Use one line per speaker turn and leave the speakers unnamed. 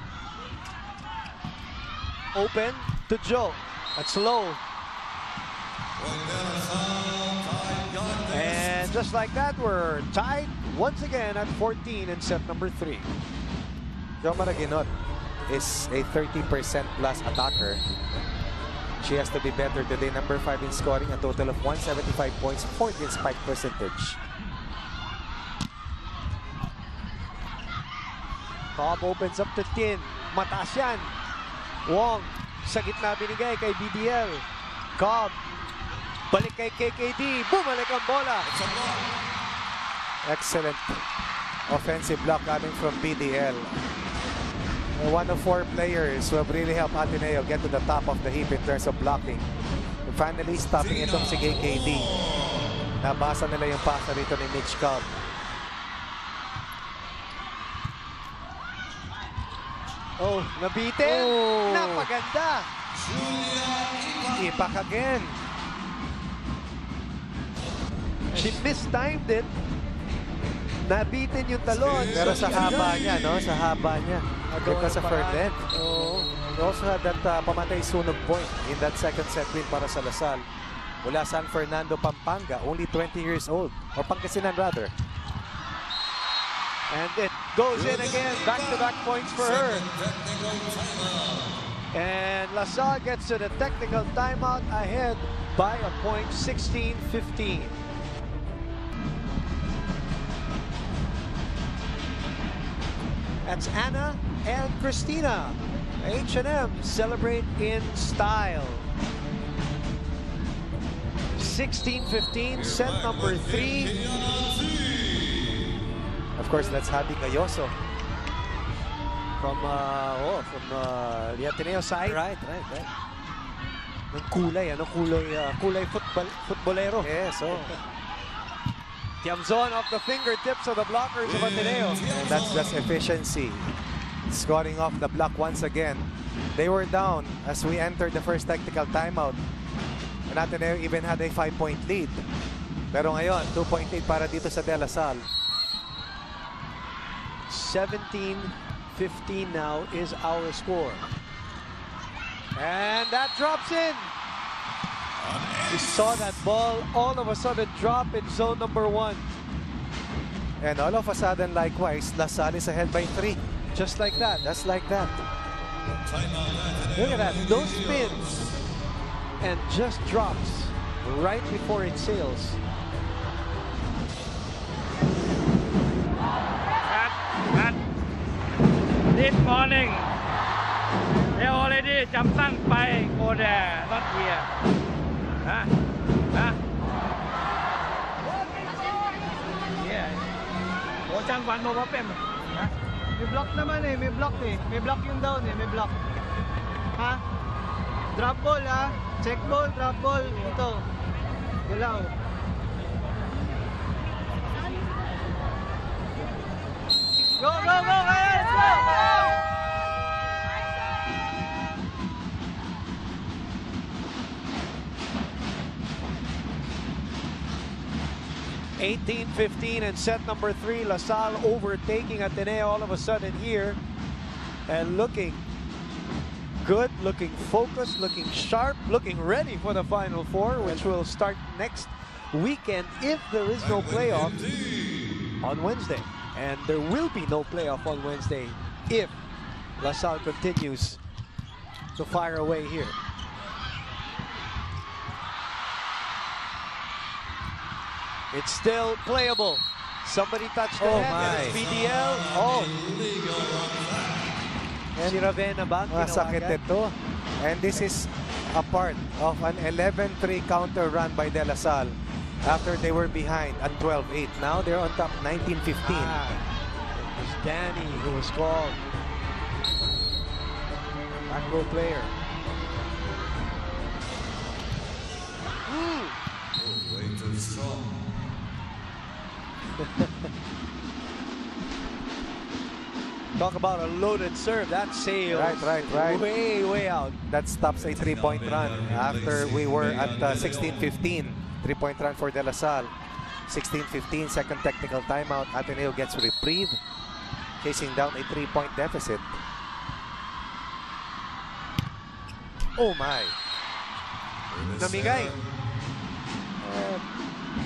Open to Jho. That's low. And just like that, we're tied once again at 14 in set number three.
Jho Maraguinot is a 30% plus attacker. She has to be better today. Number 5 in scoring, a total of 175 points, 14 spike percentage.
Cobb opens up to Tin. Mataas yan. Wong sa gitna binigay kay BDL. Cobb balik kay KKD. Bumalik ang bola.
Excellent offensive block coming from BDL. Uh, One of four players who have really helped Ateneo get to the top of the heap in terms of blocking. And finally, stopping itong si KKD. Nabasa nila yung pasa rito ni Mitch Cobb.
Oh, nabitin.
Oh.
Napaganda.
Ipak again.
She mistimed it. Nabitin yung talon.
Pero sa haba niya, no? Sa haba niya. Her
paraan.
length.
Oo.
He also had that uh, pamatay sunog point in that second set win para sa Lasal. Mula San Fernando, Pampanga, only 20 years old. Or Pangasinan rather.
And it goes in again. Back-to-back points for her. And LaSalle gets to the technical timeout ahead by a point, 16-15. That's Anna and Christina. H&M celebrate in style. 16-15, set number three.
Of course, that's Habi Gayoso.
From, uh, oh, from uh, the Ateneo side.
Right, right, right.
Ng kulay, ano? Kulay, uh, kulay football, footballero.
Yes, oh.
Tiamzon off the fingertips of the blockers of Ateneo.
And that's just efficiency. Scoring off the block once again. They were down as we entered the first technical timeout. And Ateneo even had a 5-point lead. Pero ngayon, 2-point lead para dito sa De La Salle.
17-15 now is our score. And that drops in. We saw that ball all of a sudden drop in zone number one.
And all of a sudden, likewise, La Salle is ahead by 3.
Just like that.
Just like that.
Look at that. No spins. And just drops right before it sails.
Cut, cut. This morning, they already jump sun by go there, not here. Huh? Huh? Yeah. O siyang one over pa Ha?
May block naman eh, may block eh. May block yung down eh, may block. Ha? Drop ball à Check ball, drop ball. Ito. Galaw. Go, go, go, guys! Go! go!
18-15 and set number three. LaSalle overtaking Ateneo all of a sudden here. And looking good, looking focused, looking sharp, looking ready for the Final Four, which will start next weekend if there is no playoff on Wednesday. And there will be no playoff on Wednesday if LaSalle continues to fire away here. It's still playable. Somebody touched the
Oh,
net.
my.
It's BDL. Oh. Si Ravena ba? ang
Masakit
tinawagan?
ito. And this is a part of an 11-3 counter run by De La Salle after they were behind at 12-8. Now they're on top 19-15.
Ah, it was Dani who was called. Back row player. Mm.
Way too strong.
Talk about a loaded serve. That sails
Right, right, right.
way, way out.
That stops a three-point run after we were at 16-15. Three-point run for De La Salle. 16-15, second technical timeout. Ateneo gets reprieve, chasing down a three-point deficit. Oh my!
Namigay.
Uh,